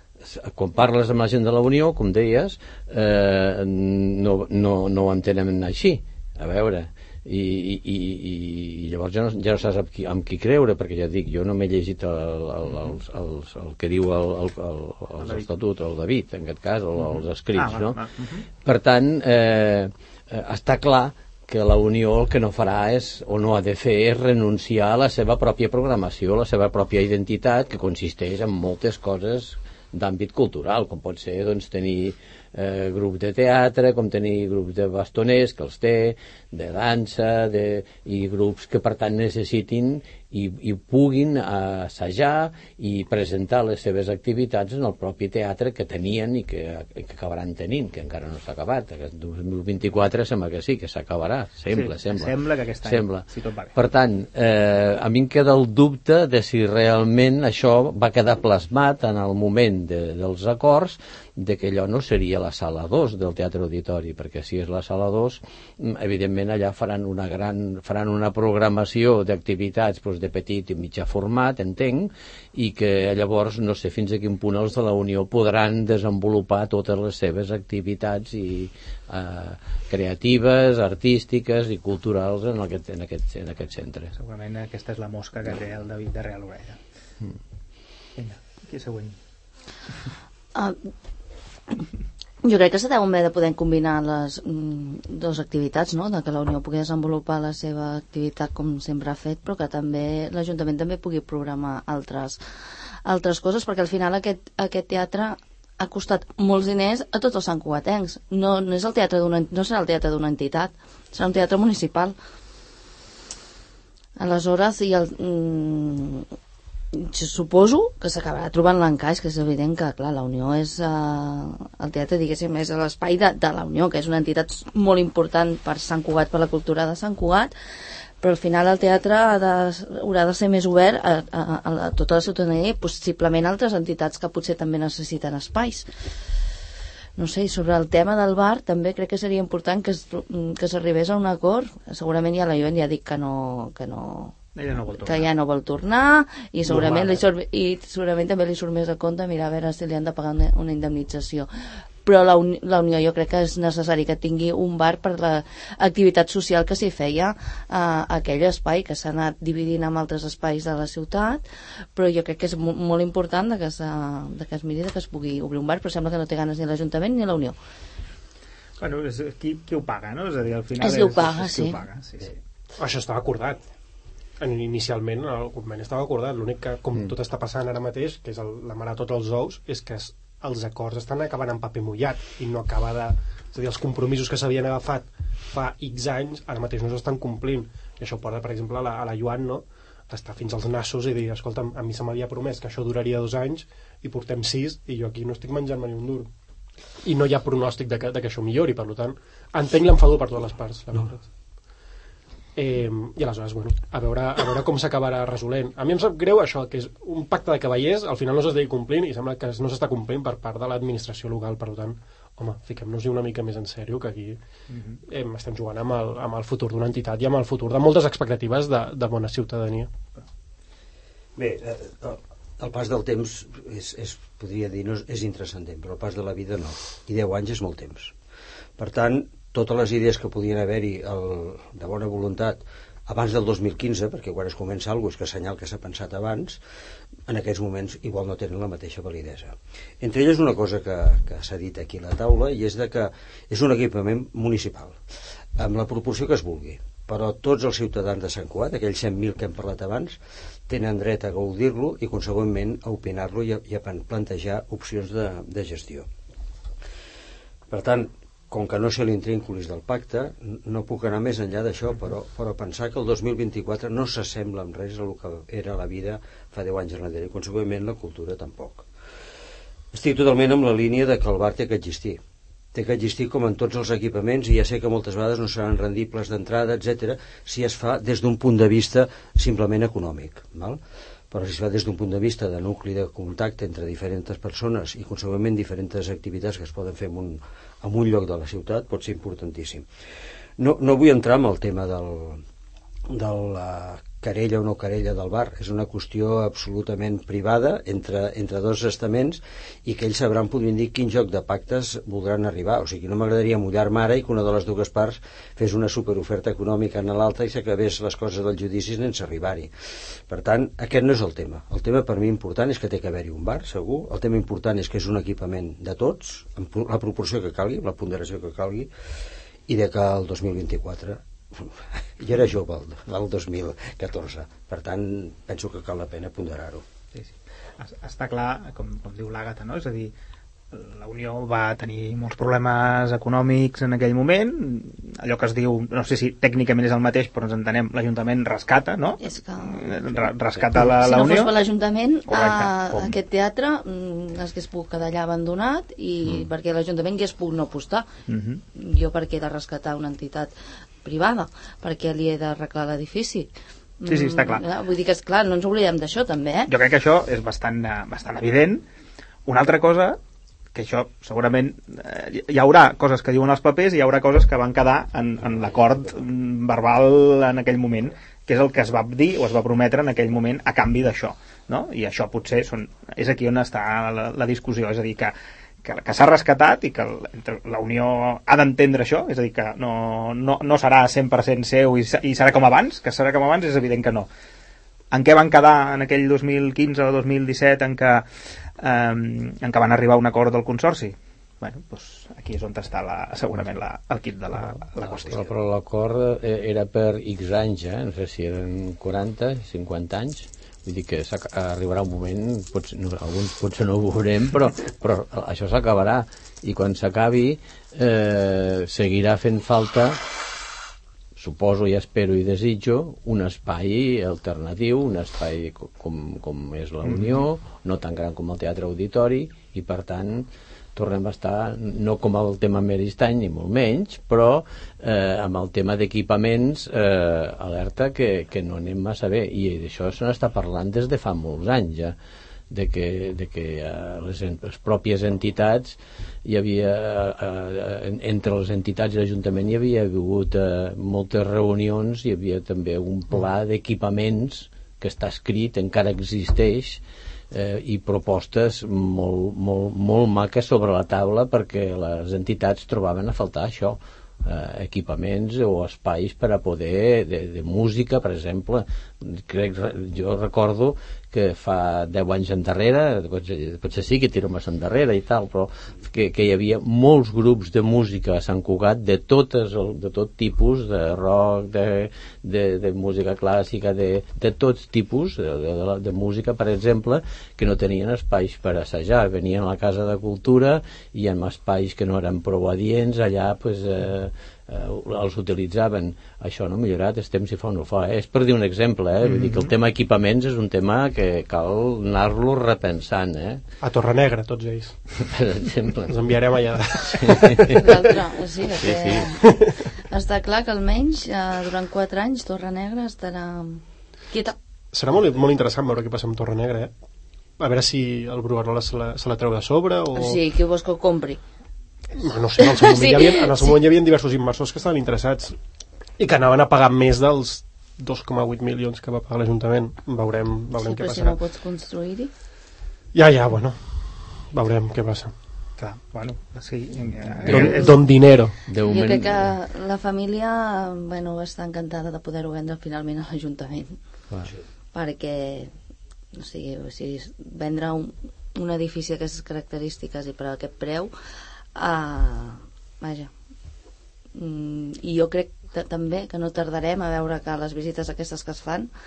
quan parles amb la gent de la Unió, com deies, eh, no, no, no ho entenen així. A veure, i, i, i, i llavors ja no, ja no saps amb qui, amb qui creure, perquè ja dic, jo no m'he llegit el, el, el, el, el que diu el, el, el, el, estatut, el David, en aquest cas, el, els escrits, Ah, va, no? va, mhm. Per tant, eh, eh, està clar que la Unió el que no farà és, o no ha de fer, és renunciar a la seva pròpia programació, a la seva pròpia identitat, que consisteix en moltes coses d'àmbit cultural, com pot ser doncs, tenir eh, de teatre, com tenir grups de bastoners, que els té, de dansa, de, i grups que per tant necessitin i, i puguin assajar i presentar les seves activitats en el propi teatre que tenien i que, que acabaran tenint, que encara no s'ha acabat. Aquest 2024 sembla que sí, que s'acabarà. Sembla, Sí, sembla. sembla que aquest any, Sembla. si tot va bé. Per tant, eh, a mi em queda el dubte de si realment això va quedar plasmat en el moment de, dels acords de que allò no seria la sala 2 del Teatre Auditori, perquè si és la sala 2, mm, evidentment allà faran una gran faran una programació d'activitats doncs, de petit i mitjà format, entenc, i que llavors no sé fins a quin punt els de la Unió podran desenvolupar totes les seves activitats i eh, creatives, artístiques i culturals en aquest, en aquest, en aquest centre. Segurament aquesta és la mosca que té el David de Real Orella. Vinga, qui és següent? Uh, jo crec que se deuen haver de poder combinar les mm, dues activitats, no? de que la Unió pugui desenvolupar la seva activitat com sempre ha fet, però que també l'Ajuntament també pugui programar altres, altres coses, perquè al final aquest, aquest teatre ha costat molts diners a tots els santcugatencs. No, no, és el teatre no serà el teatre d'una entitat, serà un teatre municipal. Aleshores, i el, mm, suposo que s'acabarà trobant l'encaix, que és evident que, clar, la Unió és eh, el teatre, diguéssim, és l'espai de, de la Unió, que és una entitat molt important per Sant Cugat, per la cultura de Sant Cugat, però al final el teatre ha de, haurà de ser més obert a, a, a, a tota la ciutadania i possiblement altres entitats que potser també necessiten espais. No sé, sobre el tema del bar també crec que seria important que es- que s'arribés a un acord. Segurament ja la Joan ja ha dit que no, que no, Ella no vol que tornar. ja no vol tornar i segurament, Normal, li surt, i segurament també li surt més a compte mirar a veure si li han de pagar una, una indemnització però la, uni, la Unió jo crec que és necessari que tingui un bar per l'activitat social que s'hi feia a aquell espai que s'ha anat dividint amb altres espais de la ciutat però jo crec que és mo molt important de que, de que es miri de que es pugui obrir un bar però sembla que no té ganes ni l'Ajuntament ni la Unió Bueno, és, qui, qui ho paga, no? És a dir, al final És qui ho paga, és, qui sí. ho paga, sí, sí. Això estava acordat. En- Inicialment el conveni estava acordat. L'únic que, com mm. tot està passant ara mateix, que és el, la mare de tots els ous, és que es, els acords estan acabant en paper mullat i no acaba de... És a dir, els compromisos que s'havien agafat fa X anys ara mateix no s'estan complint. I això porta, per exemple, a la, a la Joan, no? estar fins als nassos i dir, escolta, a mi se m'havia promès que això duraria dos anys i portem sis i jo aquí no estic menjant-me ni un duro. I no hi ha pronòstic de que, de que això millori, per tant, entenc l'enfador per totes les parts, la veritat. Eh, I aleshores, bueno, a veure, a veure com s'acabarà resolent. A mi em sap greu això, que és un pacte de cavallers, al final no s'està complint i sembla que no s'està complint per part de l'administració local, per tant, home, fiquem-nos-hi una mica més en sèrio, que aquí eh, estem jugant amb el, amb el futur d'una entitat i amb el futur de moltes expectatives de, de bona ciutadania. Bé, eh, el, el pas del temps és, és podria dir, no és, és intranscendent, però el pas de la vida no. I 10 anys és molt temps. Per tant, totes les idees que podien haver-hi de bona voluntat abans del 2015, perquè quan es comença alguna cosa que senyal que s'ha pensat abans, en aquests moments igual no tenen la mateixa validesa. Entre elles una cosa que, que s'ha dit aquí a la taula i és de que és un equipament municipal, amb la proporció que es vulgui però tots els ciutadans de Sant Cugat, aquells 100.000 que hem parlat abans, tenen dret a gaudir-lo i, consegüentment, a opinar-lo i, a- i a plan- plantejar opcions de, de gestió. Per tant, com que no sé l'intrínculis del pacte, no puc anar més enllà d'això, però, però pensar que el 2024 no s'assembla en res a el que era la vida fa 10 anys enrere, i consegüentment la cultura tampoc. Estic totalment amb la línia de que el bar té que existir. Té que existir com en tots els equipaments i ja sé que moltes vegades no seran rendibles d'entrada, etc si es fa des d'un punt de vista simplement econòmic. Val? Però si es fa des d'un punt de vista de nucli de contacte entre diferents persones i consegüentment diferents activitats que es poden fer en un, en un lloc de la ciutat pot ser importantíssim. No, no vull entrar en el tema del, de la querella o no querella del bar. És una qüestió absolutament privada entre, entre dos estaments i que ells sabran, podrien dir, quin joc de pactes voldran arribar. O sigui, no m'agradaria mullar-me ara i que una de les dues parts fes una superoferta econòmica en l'altra i s'acabés les coses dels judicis sense arribar-hi. Per tant, aquest no és el tema. El tema per mi important és que té que haver-hi un bar, segur. El tema important és que és un equipament de tots, amb la proporció que calgui, amb la ponderació que calgui, i de que el 2024 jo era jove el, el 2014 per tant penso que cal la pena ponderar-ho Sí, sí. Es- Està clar, com, com diu l'Àgata, no? És a dir, la Unió va tenir molts problemes econòmics en aquell moment, allò que es diu, no sé si tècnicament és el mateix, però ens entenem, l'Ajuntament rescata, no? És que... Re rescata la, si la no Unió. fos per l'Ajuntament, eh, aquest teatre mm, es hagués pogut quedar allà abandonat i Mm. perquè l'Ajuntament hagués pogut no apostar. Mhm. Jo perquè he de rescatar una entitat privada, perquè li he d'arreglar l'edifici. Sí, sí, està clar. Mm, Vull dir que, és clar, no ens oblidem d'això, també, eh? Jo crec que això és bastant, eh, bastant evident. Una altra cosa, que això segurament eh, hi haurà coses que diuen els papers i hi haurà coses que van quedar en, en l'acord mm, verbal en aquell moment, que és el que es va dir o es va prometre en aquell moment a canvi d'això. No? I això potser són, és aquí on està la, la discussió, és a dir, que, que, que s'ha rescatat i que la Unió ha d'entendre això, és a dir, que no, no, no serà 100% seu i, i serà com abans, que serà com abans és evident que no en què van quedar en aquell 2015 o 2017 en què, eh, en què van arribar a un acord del Consorci? Bueno, doncs aquí és on està la, segurament la, el kit de la, la qüestió. Però, però l'acord eh, era per X anys, eh? no sé si eren 40, 50 anys, vull dir que arribarà un moment, potser, no, alguns potser no ho veurem, però, però això s'acabarà, i quan s'acabi eh, seguirà fent falta suposo i espero i desitjo un espai alternatiu, un espai co- com, com és la Unió, no tan gran com el Teatre Auditori, i per tant tornem a estar, no com el tema Meristany, ni molt menys, però eh, amb el tema d'equipaments eh, alerta que, que no anem massa bé, i d'això se n'està parlant des de fa molts anys ja de que, de que eh, les, les pròpies entitats hi havia eh, eh, entre les entitats i l'Ajuntament hi havia hagut eh, moltes reunions hi havia també un pla d'equipaments que està escrit, encara existeix eh, i propostes molt, molt, molt maques sobre la taula perquè les entitats trobaven a faltar això eh, equipaments o espais per a poder de, de música, per exemple crec, jo recordo que fa 10 anys endarrere potser, potser sí que tiro massa endarrere i tal però que, que hi havia molts grups de música a Sant Cugat de, totes, el- de tot tipus de rock, de, de, de música clàssica de, de tots tipus de, de, de, de música per exemple que no tenien espais per assajar. Venien a la Casa de Cultura i en espais que no eren prou adients allà pues, eh, eh, els utilitzaven això no ha millorat, és temps si fa o no fa eh? és per dir un exemple, eh? Vull dir que el tema equipaments és un tema que cal anar-lo repensant eh? A Torrenegra, tots ells. per exemple Els enviarem allà. Sí, que Sí, sí, està clar que almenys eh, durant 4 anys Torre Negra estarà quieta. Serà molt, molt interessant veure què passa amb Torrenegra, eh? A veure si el Bruguerola se la, se la treu de sobre o... O sigui, qui vols que ho compri? No sé, en el seu moment, Sí, hi havia, en el seu sí. moment hi havia diversos inversors que estaven interessats i que anaven a pagar més dels 2,8 milions que va pagar l'Ajuntament. Veurem, veurem sí, què però si passarà. no pots construir-hi. Ja, ja, bueno. Veurem què passa. Clar, bueno, sí. Don, Eh, don dinero. de Jo crec que la família bueno, va estar encantada de poder-ho vendre finalment a l'Ajuntament. Clar. Perquè o sigui, o sigui, vendre un, un edifici d'aquestes característiques i per aquest preu uh, vaja mm, i jo crec ta- també que no tardarem a veure que les visites aquestes que es fan